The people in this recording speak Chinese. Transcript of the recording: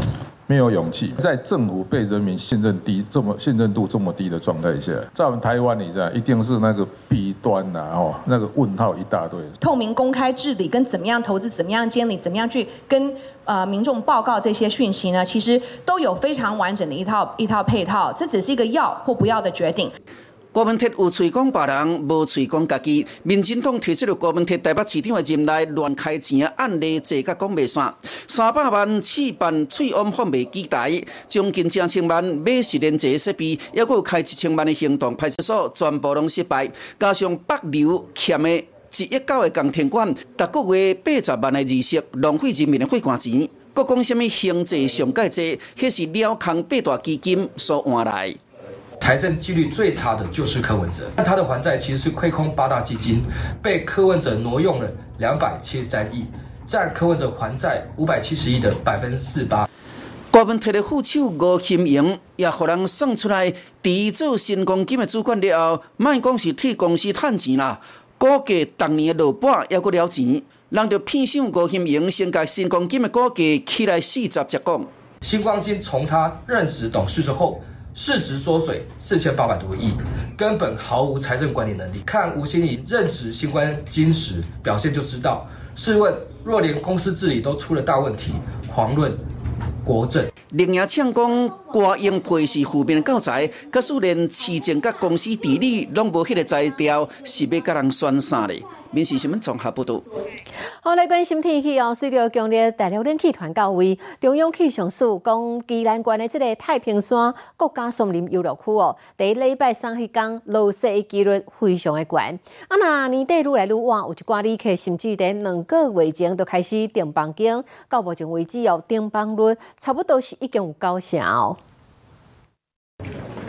没有勇气，在政府被人民信任低、这么信任度这么低的状态下，在我们台湾，你知道，一定是那个弊端呐，哦，那个问号一大堆。透明公开治理跟怎么样投资、怎么样监理、怎么样去跟呃民众报告这些讯息呢？其实都有非常完整的一套一套配套，这只是一个要或不要的决定。郭文铁有嘴讲别人，无嘴讲家己。民进党提出了郭文铁台北市长的任内乱开钱的案例，坐甲讲袂散。三百万次办翠安放袂机台，将近两千万买十连这设备，还有开一千万的行动派出所，全部拢失败。加上北流欠的一亿九的钢铁管，逐个月八十万的利息，浪费人民的血汗钱。佫讲什么行政上介济，迄是了空八大基金所换来。财政纪律最差的就是柯文哲，但他的还债其实是亏空八大基金，被柯文哲挪用了两百七十三亿，占柯文哲还债五百七十亿的百分之四八。郭文提的副手吴金莹也互人算出来，第做新光金的主管了后，卖讲是替公司赚钱啦，估计当年的落半也过了钱，人就骗上吴金莹先甲新光金的估计起来四十只讲。新光金从他任职董事之后。市值缩水四千八百多亿，根本毫无财政管理能力。看吴新礼任职新冠金时表现就知道。试问，若连公司治理都出了大问题，遑论国政？另外，呛讲郭英培是负面的教材，可是连市政甲公司治理拢无迄个材调，是要甲人选啥嘞？民事新闻综合报道。好，来关心天气哦。随着强烈大陆冷气团到位，中央气象署讲，基南关的这个太平山国家森林游乐区哦，第一礼拜三迄天落雪的几率非常的悬。啊，那年底愈来愈晚，有一寡旅客甚至在两个月前就开始订房间，到目前为止哦，订房率差不多是已经有九成哦。